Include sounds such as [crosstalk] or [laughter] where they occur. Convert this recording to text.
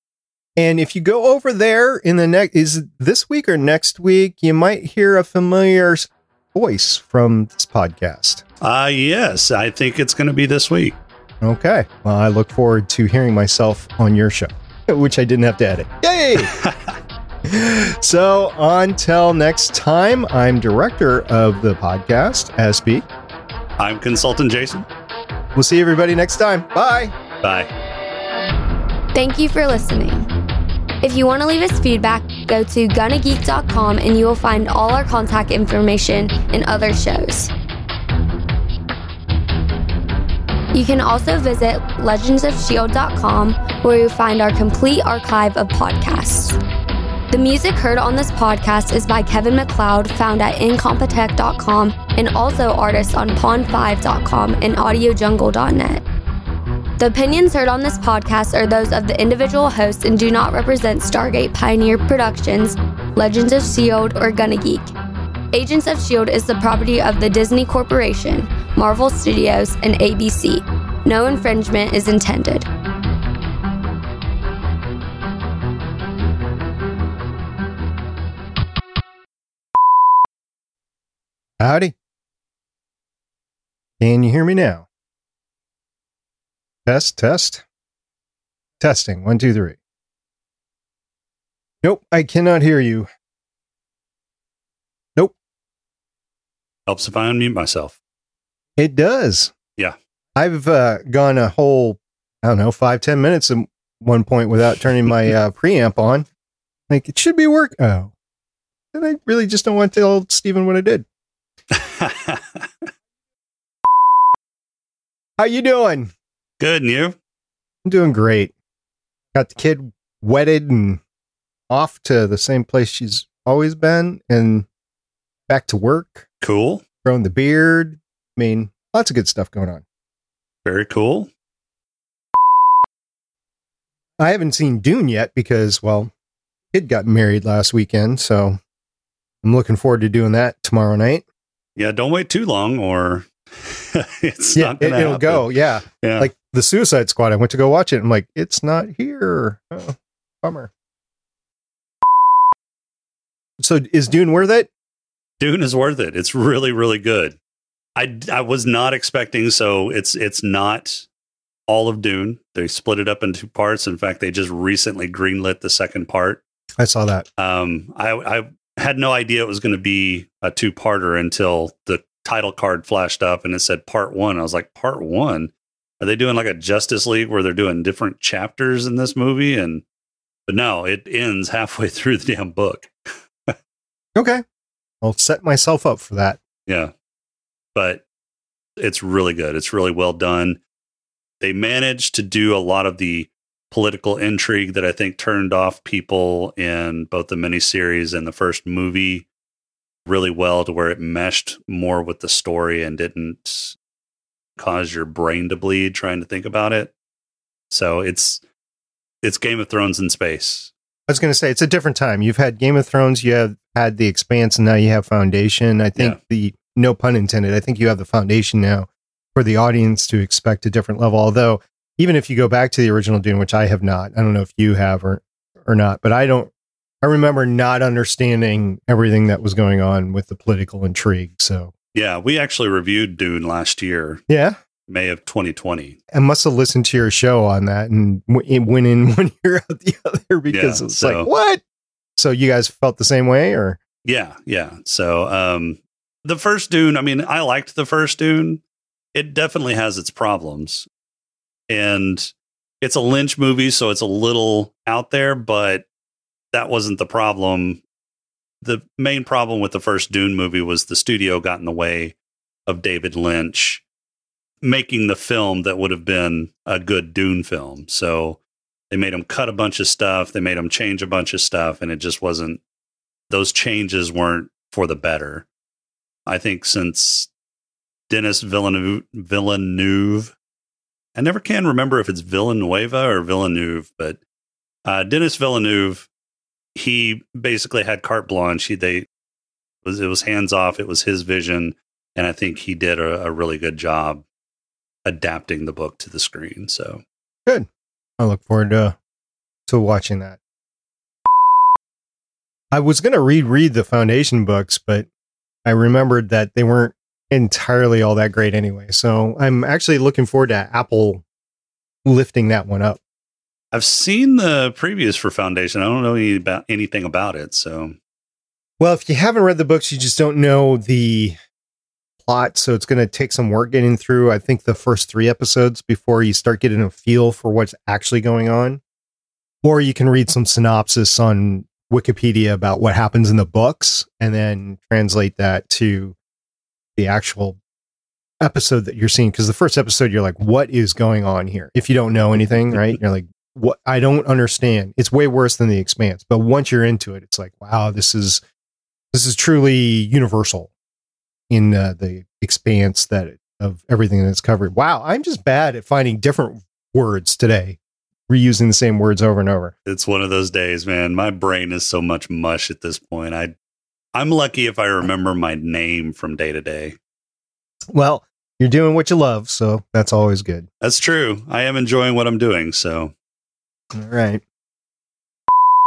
And if you go over there in the next, is this week or next week, you might hear a familiar voice from this podcast. Uh, yes, I think it's going to be this week. Okay. Well, I look forward to hearing myself on your show, which I didn't have to edit. Yay! [laughs] so until next time, I'm director of the podcast, SB. I'm consultant Jason. We'll see everybody next time. Bye. Bye. Thank you for listening. If you want to leave us feedback, go to gonnageek.com and you will find all our contact information and other shows. You can also visit legendsofshield.com where you'll find our complete archive of podcasts. The music heard on this podcast is by Kevin MacLeod, found at incompetech.com, and also artists on pond5.com and audiojungle.net. The opinions heard on this podcast are those of the individual hosts and do not represent Stargate Pioneer Productions, Legends of S.H.I.E.L.D., or Gonna Geek. Agents of S.H.I.E.L.D. is the property of the Disney Corporation, Marvel Studios, and ABC. No infringement is intended. Howdy. Can you hear me now? Test, test. Testing. One, two, three. Nope, I cannot hear you. Nope. Helps if I unmute myself. It does. Yeah. I've uh, gone a whole, I don't know, five, ten minutes at one point without turning my uh, [laughs] preamp on. Like, it should be work. Oh. And I really just don't want to tell Stephen what I did. [laughs] How you doing? Good, and you? I'm doing great. Got the kid wedded and off to the same place she's always been and back to work. Cool. Growing the beard. I mean, lots of good stuff going on. Very cool. I haven't seen Dune yet because, well, kid got married last weekend, so I'm looking forward to doing that tomorrow night. Yeah, don't wait too long or [laughs] it's yeah, it, will go. Yeah. Yeah. Like the Suicide Squad, I went to go watch it. I'm like, it's not here. Oh, bummer. So is Dune worth it? Dune is worth it. It's really, really good. I, I was not expecting so it's it's not all of Dune. They split it up into two parts. In fact, they just recently greenlit the second part. I saw that. Um, I, I had no idea it was going to be a two parter until the title card flashed up and it said part one. I was like, part one? Are they doing like a Justice League where they're doing different chapters in this movie? And but no, it ends halfway [laughs] through the damn book. Okay. I'll set myself up for that. Yeah. But it's really good. It's really well done. They managed to do a lot of the political intrigue that I think turned off people in both the miniseries and the first movie really well to where it meshed more with the story and didn't cause your brain to bleed trying to think about it. So it's it's Game of Thrones in space. I was going to say it's a different time. You've had Game of Thrones, you have had The Expanse, and now you have Foundation. I think yeah. the no pun intended. I think you have the foundation now for the audience to expect a different level. Although even if you go back to the original Dune, which I have not, I don't know if you have or or not, but I don't. I remember not understanding everything that was going on with the political intrigue. So yeah, we actually reviewed Dune last year. Yeah, May of 2020. I must have listened to your show on that and it went in [laughs] one ear out the other because yeah, it's so, like, what? So you guys felt the same way or? Yeah, yeah. So um the first Dune, I mean, I liked the first Dune. It definitely has its problems. And it's a Lynch movie, so it's a little out there, but that wasn't the problem. The main problem with the first Dune movie was the studio got in the way of David Lynch making the film that would have been a good Dune film. So they made him cut a bunch of stuff, they made him change a bunch of stuff, and it just wasn't, those changes weren't for the better. I think since Denis Villeneuve, Villeneuve I never can remember if it's Villanueva or Villeneuve, but uh, Denis Villeneuve, he basically had carte blanche. He, they, was, it was hands off. It was his vision. And I think he did a, a really good job adapting the book to the screen. So good. I look forward to to watching that. I was going to reread the Foundation books, but I remembered that they weren't entirely all that great anyway. So I'm actually looking forward to Apple lifting that one up. I've seen the previews for Foundation. I don't know any about anything about it. So, well, if you haven't read the books, you just don't know the plot. So it's going to take some work getting through. I think the first three episodes before you start getting a feel for what's actually going on. Or you can read some synopsis on Wikipedia about what happens in the books and then translate that to the actual episode that you're seeing because the first episode you're like what is going on here if you don't know anything right you're like what i don't understand it's way worse than the expanse but once you're into it it's like wow this is this is truly universal in uh, the expanse that of everything that's covered wow i'm just bad at finding different words today reusing the same words over and over it's one of those days man my brain is so much mush at this point i I'm lucky if I remember my name from day to day. Well, you're doing what you love, so that's always good. That's true. I am enjoying what I'm doing, so. All right.